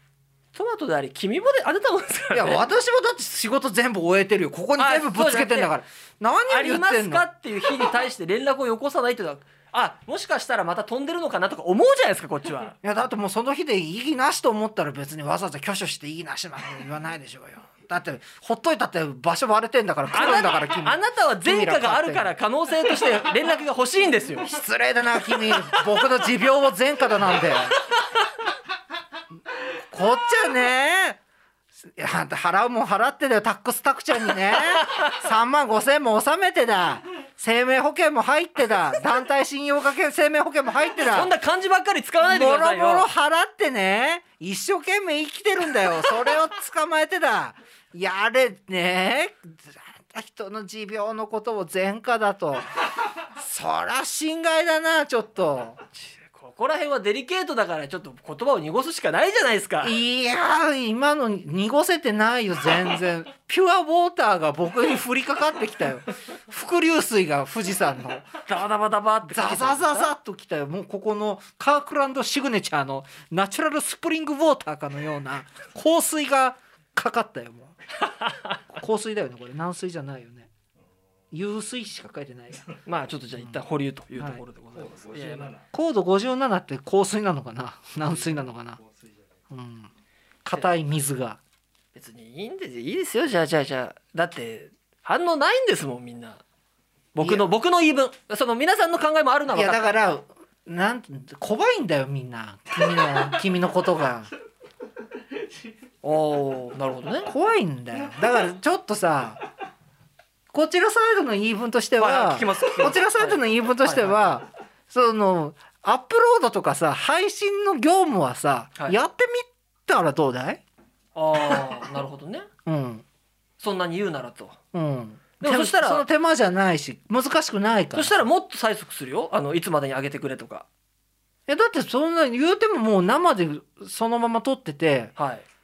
トマトであり君もであなたもですかいらや ね私もだって仕事全部終えてるよここに全部ぶつけてんだから何あを言りっまてすんのかっていう日に対して連絡をよこさないというのはあもしかしたらまた飛んでるのかなとか思うじゃないですかこっちは。いやだってもうその日で意義なしと思ったら別にわざわざ挙手して意義なしまで言わないでしょうよだってほっといたって場所バレてんだから来るんだから君あなたは前科があるから可能性として連絡が欲しいんですよ。失礼だな君僕の持病を前科だなんてこっちはねいや払うもん払ってだよタックスタクちゃんにね3万5千も納めてだ生命保険も入ってだ団体信用掛け生命保険も入ってだそんな漢字ばっかり使わないでくボださロいボロよ。払ってね一生懸命生きてるんだよそれを捕まえてだやれね人の持病のことを前科だとそら心外だなちょっとここら辺はデリケートだからちょっと言葉を濁すしかないじゃないですか。いやー今の濁せてないよ全然ピュアウォーターが僕に降りかかってきたよ伏流水が富士山のダバダバダバってザザザザっときたよもうここのカークランドシグネチャーのナチュラルスプリングウォーターかのような 香水がかかったよも う香水だよねこれ軟水じゃないよね油水しか書いてないやまあちょっとじゃあ一旦保留というところでございます。 57いやいやまあ高度57って香水なのかな軟水なのかな香水じゃないうん硬い水が別にいいんですよいいですよじゃあじゃあじゃあだって反応ないんですもんみんな。僕の僕の言い分その皆さんの考えもあるのはい分やかだっからなん怖いんだよみんな君 の君のことがた。おおなるほど ね。怖いんだよだからちょっとさこちらサイドの言い分としては、はい聞きます聞きますこちらサイドの言い分としては、はいそのアップロードとかさ配信の業務はさ、はいやってみたらどうだいああなるほどね。うんそんなに言うならと。うんでもそしたらの手間じゃないし難しくないからそしたらもっと催促するよ。あのいつまでに上げてくれとか。えだってそんな言うてももう生でそのまま撮っててはい